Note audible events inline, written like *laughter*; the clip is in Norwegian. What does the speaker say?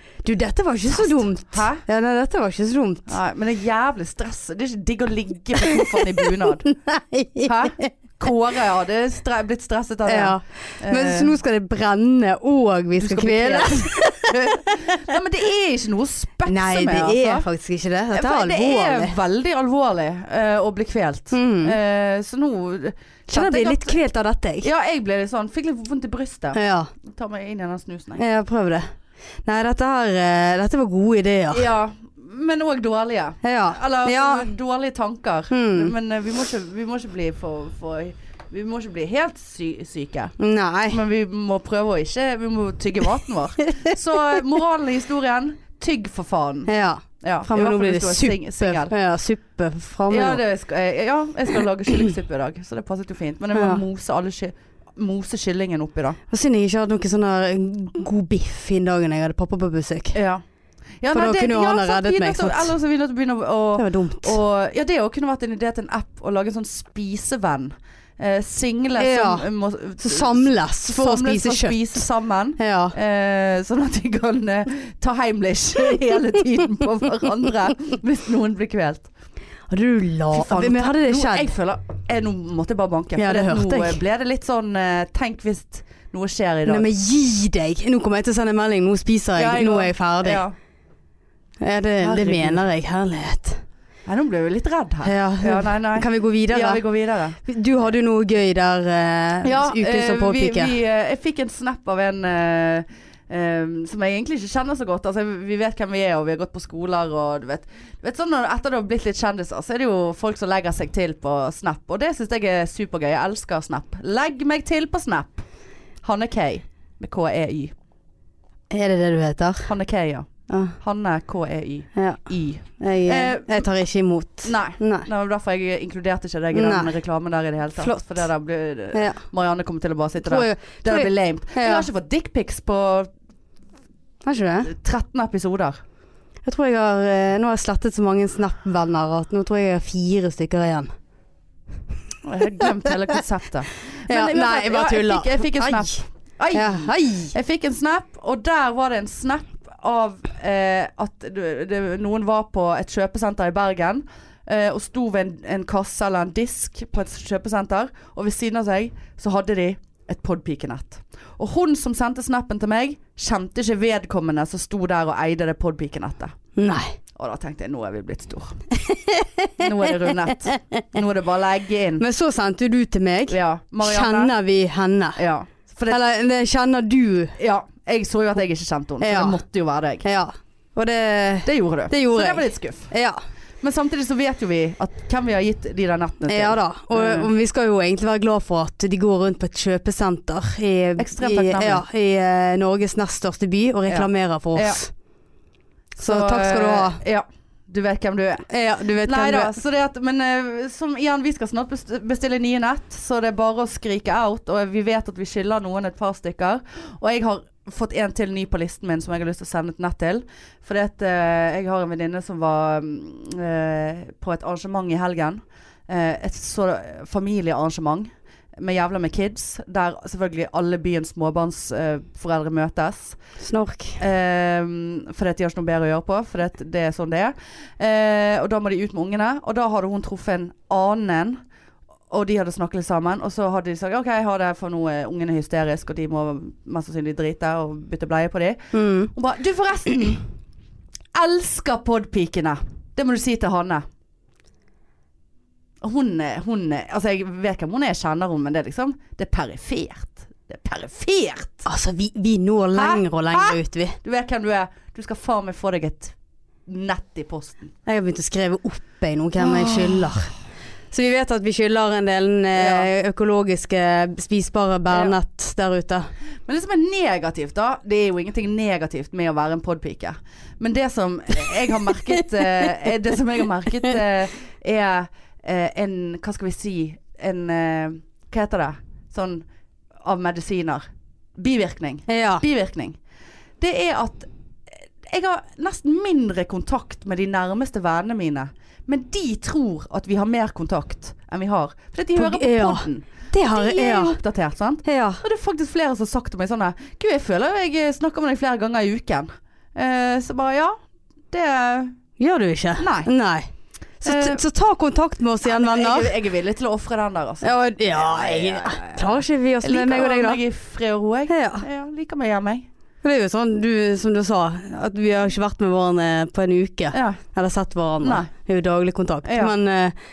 Du, dette var ikke så dumt. Hæ? Ja, nei, dette var ikke så dumt. Nei, men det er jævlig stress. Det er ikke digg å ligge på sofaen i *laughs* bunad. Hæ? Kåre hadde stre blitt stresset av det. Ja. Men Eh, så nå skal det brenne, og vi du skal kvele. *laughs* Nei, men det er ikke noe å spøkse Nei, med. det er altså. faktisk ikke det. Dette er For Det alvorlig. er veldig alvorlig eh, å bli kvelt. Mm. Eh, så nå Kjenner jeg kjente jeg blir at- litt kvelt av dette, jeg. Ja, jeg ble litt sånn. Fikk litt vondt i brystet. Ja, Ta meg inn i den snusen, jeg. ja prøv det. Nei, dette her eh, Dette var gode ideer. Ja, men òg dårlige. Ja. Eller altså, Ja. dårlige tanker. Mm. Men eh, vi, må ikke, vi må ikke bli for, for Vi må ikke bli helt sy syke. Nei. Men vi må prøve å ikke Vi må tygge maten *laughs* vår. Så eh, moralen i historien tygg for faen. Ja. Ja, i Fremme hvert nå fall blir hvis du det er sing- suppe. singel. Ja, suppe fremme Ja, nå. det skal, jeg, ja, jeg skal lage kyllingsuppe i dag, så det passet jo fint. Men jeg må Ja. mose, alle, ky- mose kyllingen oppi, da. Og Synd jeg ikke hadde noe sånn her god biff den dagen jeg hadde pappa på besøk. Ja. Ja, For da kunne jo han ha reddet meg, sant? Ellers er vi nødt til å begynne å Det var dumt. å- Ja, det òg kunne vært en idé til en app å lage en sånn spisevenn. eh, single Ja. som må Så samles for å samles spise for å kjøtt. spise sammen. Ja. Eh, sånn at de kan eh, ta heimlich *laughs* hele tiden på hverandre hvis noen blir kvelt. Hadde du la... Fy faen, Men hadde det nå- skjedd? Jeg føler, jeg, Eh, nå måtte jeg bare banke. Ja, for det hørte nå jeg. ble det litt sånn eh, Tenk hvis noe skjer i Nei, dag. men gi deg! Nå kommer jeg til å sende en melding. Nå spiser jeg. Ja, jeg nå går. er jeg ferdig. Ja. ja. det, det Herregud. mener jeg. Herlighet. Nei, nå ble jeg jo litt redd her. Ja. Ja, nei, nei. Kan vi gå videre? Ja, vi går videre. Du hadde jo noe gøy der uh, uken som eh, påpike. Vi, vi, eh, jeg fikk en snap av en eh, eh, som jeg egentlig ikke kjenner så godt. Altså, vi vet hvem vi er, og vi har gått på skoler og du vet. Du vet sånn, når- etter du har blitt litt kjendiser, så er det jo folk som legger seg til på Snap. Og det syns jeg er supergøy. Jeg elsker Snap. Legg meg til på Snap. Hanne K. Med KEY. Er det det du heter? Hanne K, ja. Ja. Hanne KEY. ja. Y. Jeg, eh, Eh, jeg tar ikke imot. Nei. Nei. Det var derfor jeg inkluderte ikke deg i Nei. den reklamen der i det hele tatt. Flott. For det der blir Ja. Marianne kommer til å bare sitte Tror der. jeg, Det tror der jeg, blir lame. Jeg har ja. ikke fått dickpics på Har ikke du det? 13 episoder. Jeg tror jeg har eh, Nå har jeg slettet så mange Snap-venner at nå tror jeg jeg har fire stykker igjen. Jeg har glemt hele konseptet. Men Ja, uansett, nei, jeg bare ja, jeg tuller. fikk- jeg fikk en Ai. Ai! Ja, ai. Jeg fikk en snap, og der var det en snap av eh, at du- det, noen var på et kjøpesenter i Bergen. eh, og sto ved en, en kasse eller en disk på et kjøpesenter, og ved siden av seg så hadde de et podpikenett. Og hun som sendte snappen til meg, kjente ikke vedkommende som sto der og eide det podpikenettet. Nei. Og da tenkte jeg nå er vi blitt stor. Nå er det rundet. Nå er det bare å legge inn. Men så sendte du til meg. Ja, Marianne. Kjenner vi henne? Ja. For det, Eller det kjenner du. ja, jeg så jo at jeg ikke kjente henne, så Ja. det måtte jo være deg. Ja. Og det Det gjorde du. Det så gjorde det jeg. var litt skuff. Ja, Men samtidig så vet jo vi at hvem vi har gitt de der nettene til. ja da. Og, Mm. og vi skal jo egentlig være glad for at de går rundt på et kjøpesenter i, Ekstremt i, takknemlig. ja, i eh, Norges nest største by og reklamerer for oss. Så, takk skal du ha. eh, Ja. Du vet hvem du er. Ja, du vet Nei hvem da, du er. så det at Men eh, som igjen, vi skal snart best- bestille nye nett, så det er bare å skrike out. Og vi vet at vi skiller noen et par stykker. Og jeg har fått en til ny på listen min som jeg har lyst til å sende et nett til. Fordi at eh, jeg har en venninne som var mm, eh, på et arrangement i helgen. Eh, et så familiearrangement med jævla med kids. Der selvfølgelig alle byens småbarnsforeldre møtes. Snork. Um, fordi at de har ikke noe bedre å gjøre på, fordi at det er sånn det er. Eh, og da må de ut med ungene, og da hadde hun truffet en annen. Og de hadde snakket litt sammen, og så hadde de sagt OK, ha det, for nå er ungene hysteriske, og de må mest sannsynlig drite og bytte bleie på de. Mm. Hun bare Du, forresten. *clears throat* Elsker podpikene. Det må du si til Hanne. Hun, er- hun er- Altså, jeg vet hvem hun er, jeg kjenner henne, men det er liksom Det er perifert. Det er perifert. Altså, vi, vi når lenger og lenger ut, vi. Du vet hvem du er. Du skal faen meg få deg et nett i posten. Jeg har begynt å skrive opp jeg nå hvem jeg skylder. Så vi vet at vi skylder en del eh, økologiske spisbare bærnett der ute. Men det som er negativt, da Det er jo ingenting negativt med å være en podpike. Men det som jeg har merket, eh, er- det som jeg har merket eh, er eh, en Hva skal vi si En eh, Hva heter det? Sånn av medisiner. Bivirkning. Ja. Bivirkning. Det er at eh, jeg har nesten mindre kontakt med de nærmeste vennene mine. Men de tror at vi har mer kontakt enn vi har. Fordi de På- hører på ja. podden. Det har De er jeg. jo oppdatert, sant? Ja. Og det er faktisk flere som har sagt til meg sånn der, Gud, jeg føler jeg snakker med deg flere ganger i uken. Eh, så bare ja. Det Gjør du ikke? Nei. Nei. Så, Eh, så ta kontakt med oss igjen, venner. Jeg, jeg er villig til å ofre den der, altså. Ja, og- ja jeg klarer ikke vi oss Jeg med meg liker og deg, da. meg i fred og ro, jeg. Ja. Ja, liker meg hjemme, jeg. Det er jo sånn du, som du sa, at vi har ikke vært med hverandre på en uke. Ja. Eller sett hverandre. Nei. Det er jo daglig kontakt. Ja. Men eh,